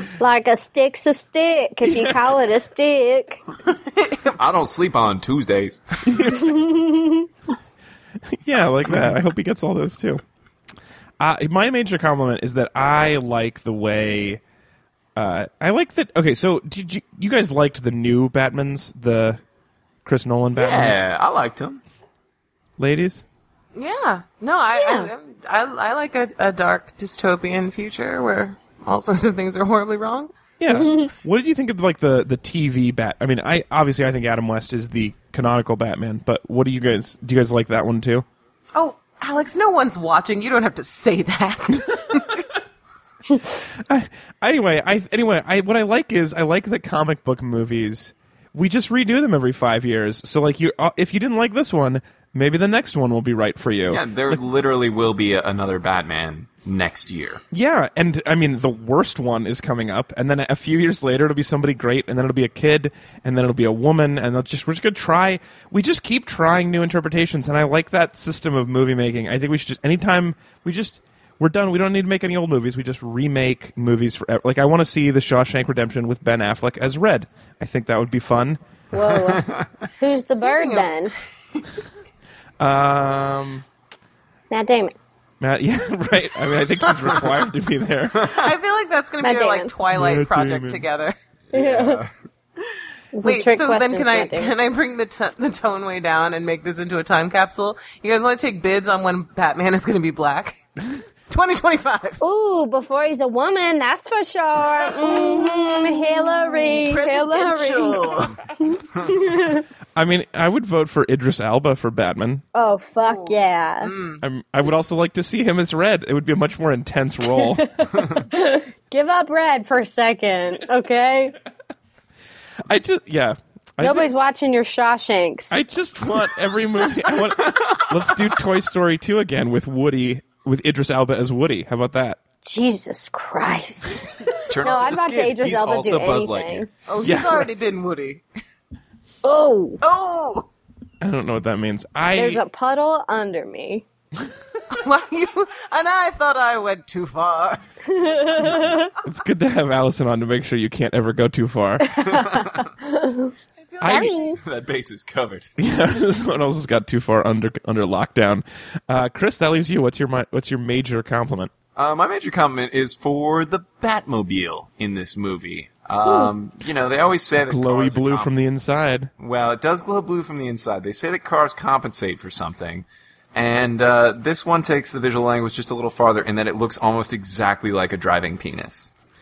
Like a stick's a stick if you call it a stick. I don't sleep on Tuesdays. yeah, like that. I hope he gets all those too. Uh, my major compliment is that I like the way. Uh, I like that. Okay, so did you you guys liked the new Batman's the Chris Nolan Batman's Yeah, I liked him. ladies? Yeah. No, I Yeah. I, I, I like a, a dark dystopian future where all sorts of things are horribly wrong. Yeah. what did you think of like the the TV bat? I mean, I obviously I think Adam West is the canonical Batman, but what do you guys do? You guys like that one too? Oh, Alex, no one's watching. You don't have to say that. Anyway, I anyway I what I like is I like that comic book movies. We just redo them every five years, so like you, uh, if you didn't like this one, maybe the next one will be right for you. Yeah, there literally will be a, another Batman next year. Yeah, and I mean the worst one is coming up, and then a few years later it'll be somebody great, and then it'll be a kid, and then it'll be a woman, and they'll just we're just gonna try. We just keep trying new interpretations, and I like that system of movie making. I think we should just anytime we just we're done. We don't need to make any old movies. We just remake movies forever. Like I want to see The Shawshank Redemption with Ben Affleck as Red. I think that would be fun. Whoa. Who's the bird of- then? Um, Matt Damon. Matt, yeah, right. I mean, I think he's required to be there. I feel like that's going to be Matt their Damon. like Twilight Matt project Damon. together. was a Wait, trick so question then can for I that, David. can I bring the t- the tone way down and make this into a time capsule? You guys want to take bids on when Batman is going to be black? 2025. Ooh, before he's a woman, that's for sure. hmm Hillary, Hillary. Presidential. I mean, I would vote for Idris Alba for Batman. Oh fuck yeah! Mm. I'm, I would also like to see him as Red. It would be a much more intense role. Give up red for a second, okay? I just, yeah. I think- Nobody's watching your Shawshanks. I just want every movie. I want, let's do Toy Story 2 again with Woody, with Idris Alba as Woody. How about that? Jesus Christ! Turn No, onto I'd the watch skid. Idris He's Elba do also Buzz anything. Lightyear. Oh, he's Yeah. already been Woody. Oh, Oh, I don't know what that means. there's a I puddle under me. why you? And I thought I went too far. it's good to have Allison on to make sure you can't ever go too far. I, that base is covered. yeah, someone else has got too far under under lockdown. Uh, Chris, that leaves you. What's your mi- what's your major compliment? Uh, my major comment is for the Batmobile in this movie. Um, Hmm. you know, they always say that Glowy cars are blue comp- from the inside. Well, it does glow blue from the inside. They say that cars compensate for something. And uh, this one takes the visual language just a little farther in that it looks almost exactly like a driving penis.